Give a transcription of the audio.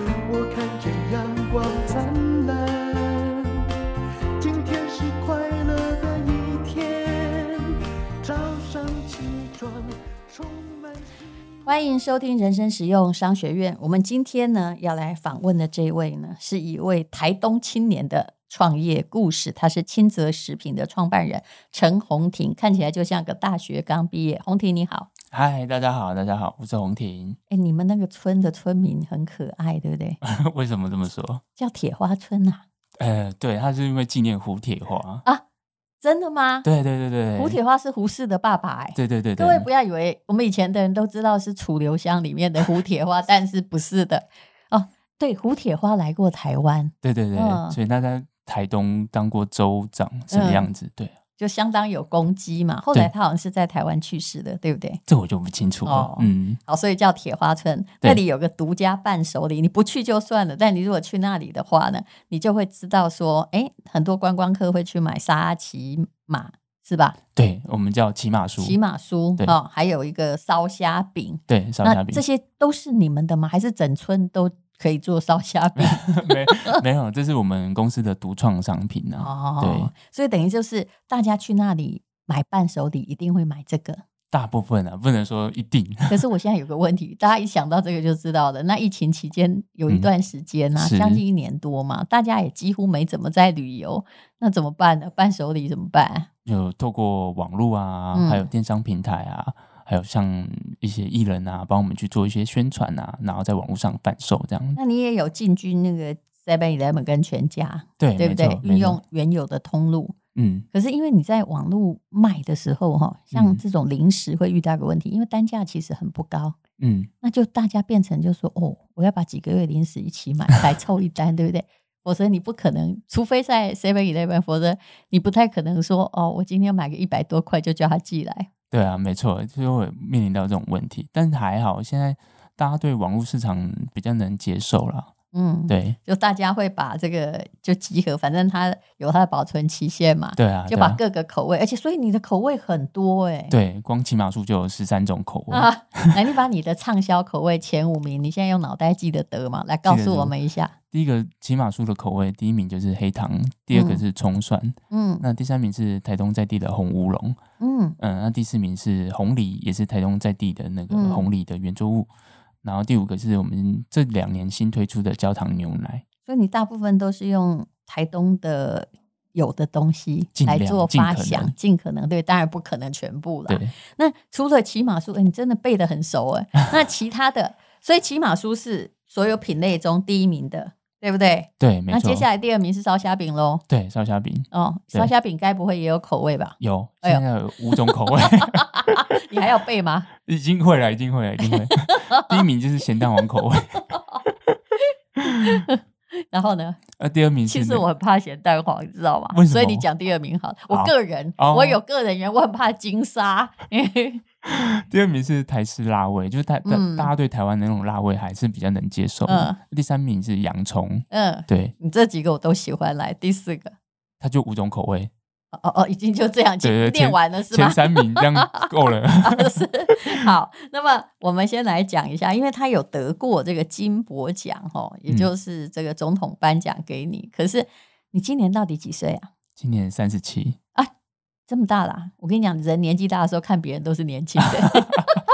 我看见阳光灿烂。今天是快乐的一天，早上起床充满希欢迎收听《人生实用商学院》。我们今天呢，要来访问的这位呢，是一位台东青年的创业故事。他是亲泽食品的创办人陈红婷，看起来就像个大学刚毕业。红婷你好，嗨，大家好，大家好，我是洪婷。哎，你们那个村的村民很可爱，对不对？ 为什么这么说？叫铁花村啊？呃，对，他是因为纪念胡铁花。真的吗？对对对对，胡铁花是胡适的爸爸哎、对对对对，各位不要以为我们以前的人都知道是楚留香里面的胡铁花，但是不是的哦。对，胡铁花来过台湾，对对对，嗯所以他在台东当过州长什么样子？对，就相当有攻击嘛。后来对他好像是在台湾去世的，对不对？这我就不清楚了。哦嗯，好，所以叫铁花村，对那里有个独家伴手礼，你不去就算了，但你如果去那里的话呢，你就会知道说，哎，很多观光客会去买沙阿奇马，是吧？对，我们叫骑马叔，骑马酥对哦，还有一个烧虾饼，对烧那虾 饼这，些都是你们的吗？还是整村都可以做烧虾 饼？没没有，这是我们公司的独创商品啊。哦对，所以等于就是大家去那里买伴手礼，一定会买这个。大部分啊，不能说一定， 可是我现在有个问题，大家一想到这个就知道了。那疫情期间有一嗯段时间啊，是将近一年多嘛，大家也几乎没怎么在旅游，那怎么办呢？伴手礼怎么办？有透过网络啊，嗯还有电商平台啊，还有像一些艺人啊，帮我们去做一些宣传啊，然后在网络上贩售这样。那你也有进军那个 Seven Eleven 跟全家，对，对不嗯没对错？运，没用错原有的通路。嗯，可是因为你在网络卖的时候，哈，像嗯这种零食会遇到一个问题，因为单价其实很不高，嗯，那就大家变成就说哦，我要把几个月零食一起买来凑 一单，对不对？否则你不可能，除非在 Seven Eleven，否则你不太可能说哦，我今天买个一百多块就叫他寄来。对啊，没错，就会面临到这种问题。但还好，现在大家对网络市场比较能接受啦。嗯，，对，就大家会把这个就集合，反正它有它的保存期限嘛，对啊，就对把啊各个口味，而且所以你的口味很多哎、对光骑马术就有十三种口味。啊，来，你把你的畅销口味前五名，你现在用脑袋记得得吗？来告记得诉得我们一下。第一个骑马术的口味，第一名就是黑糖，第二个嗯是葱蒜，嗯那第三名是台东在地的红乌龙。嗯嗯，那第四名是红梨，也是台东在地的那个嗯红梨的原作物。然后第五个是我们这两年新推出的焦糖牛奶，所以你大部分都是用台东的有的东西尽来量做尽发可想，能尽可能对，当然不可能全部啦。对，那除了骑马书，哎、你真的背得很熟 哎、那其他的，所以骑马书是所有品类中第一名的，对不对？对，没那错。接下来第二名是烧虾饼喽。对烧虾饼哦，对？烧虾饼该不会也有口味吧有，哎呦现在有五种口味， 你还要背吗？已经会了，已经会了，已经 会了。第一名就是咸蛋黄口味，然后 呢？呃，第二名是其实那我很怕咸蛋黄，你知道吗？为什么所以你讲第二名好了。我好个人，哦我有个人缘，我很怕金沙。 第二名是台式辣味，就是台、大嗯大家对台湾的那种辣味还是比较能接受的。第三名是洋葱，嗯，对，你这几个我都喜欢。来，第四个，它就五种口味，哦哦哦，已经就这样对对念对念完了是前吗？三名这样够 了。是好，那么我们先来讲一下，因为他有得过这个金博奖哦，也嗯就是这个总统颁奖给你。可是你今年到底几岁啊？今年三十七，这么大啦、啊我跟你讲，人年纪大的时候看别人都是年轻的，